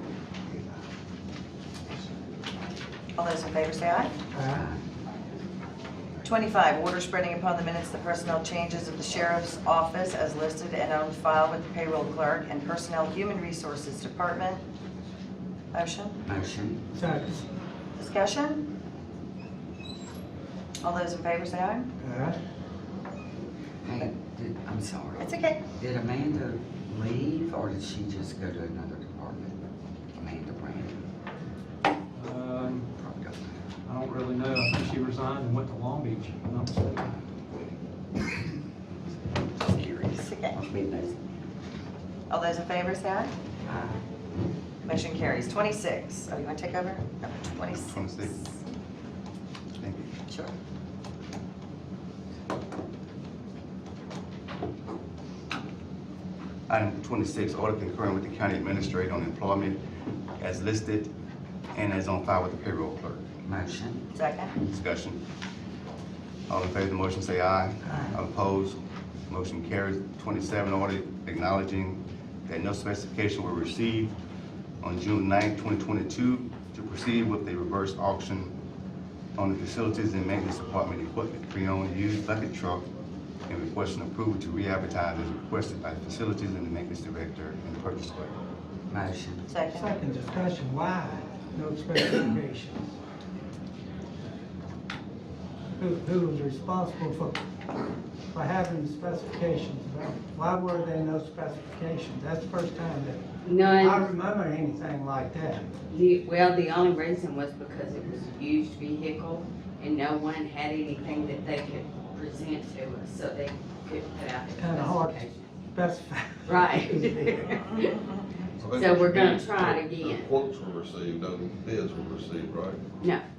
All those in favor say aye. Uh, 25, order spreading upon the minutes the personnel changes of the sheriff's office as listed and on file with the payroll clerk and personnel human resources department. Motion? Motion. Second. Discussion? All those in favor say aye. Uh, Hey, did, I'm sorry. It's okay. Did Amanda leave or did she just go to another department? Amanda Brandon? Um, Probably don't know. I don't really know. I think she resigned and went to Long Beach. if I'm not mistaken. Just curious. It's okay. Must be nice. All those in favor say aye. Aye. Motion carries. 26, oh, you want to take over? No, 26. 26. Thank you. Sure. Item 26, order concurring with the county administrator on employment as listed and as on file with the payroll clerk. Motion. Second? Discussion. All in favor of the motion, say aye. Aye. Opposed, motion carries. 27, order acknowledging that no specification were received on June 9, 2022 to proceed with a reverse auction on the facilities and maintenance department equipment, pre-owned used bucket truck, and requesting approval to re-advertise as requested by the facilities and the maintenance director and the purchase clerk. Motion. Second? Second discussion, why no specifications? Who, who was responsible for, for having specifications? Why were there no specifications? That's the first time that, I None, remember anything like that. the, well, the only reason was because it was a used vehicle and no one had anything that they could present to us, so they couldn't put out. the Kinda hard. specification. Specify. Right. So we're gonna try it again. The Quotes were received, no bids were received, right? No,